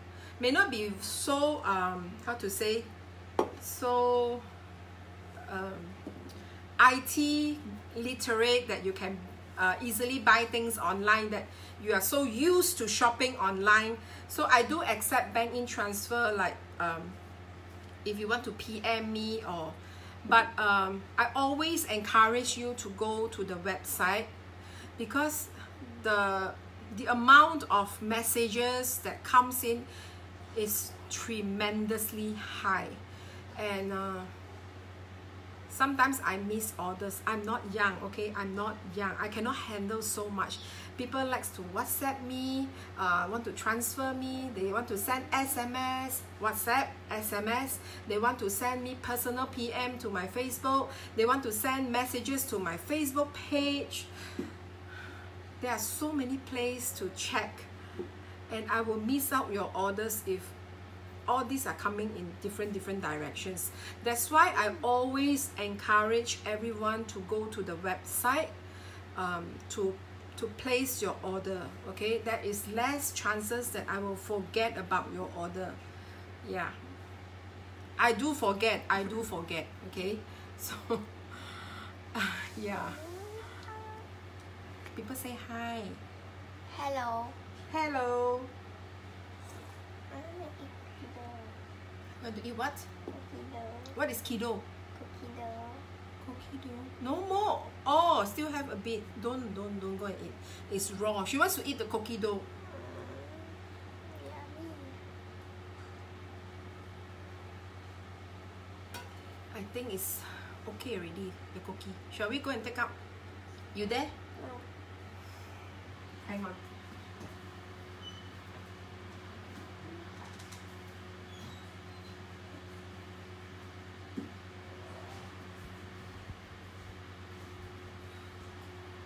may not be so, um, how to say, so um, IT literate that you can uh, easily buy things online that you are so used to shopping online. So I do accept bank in transfer like um, if you want to PM me or but um, I always encourage you to go to the website because the the amount of messages that comes in is tremendously high. And uh, sometimes I miss orders. I'm not young okay? I'm not young. I cannot handle so much people likes to WhatsApp me, uh, want to transfer me, they want to send SMS, WhatsApp, SMS, they want to send me personal PM to my Facebook, they want to send messages to my Facebook page. There are so many places to check and I will miss out your orders if all these are coming in different different directions that's why i always encourage everyone to go to the website um, to to place your order okay there is less chances that I will forget about your order yeah I do forget. I do forget. Okay, so yeah. People say hi. Hello. Hello. I want to eat keto. Want to eat what? What is keto? Cookie Cookie dough. No more. Oh, still have a bit. Don't don't don't go and eat. It's raw. She wants to eat the cookie dough. Yummy. I think it's okay already. The cookie. Shall we go and take out? You there? No. Hang on.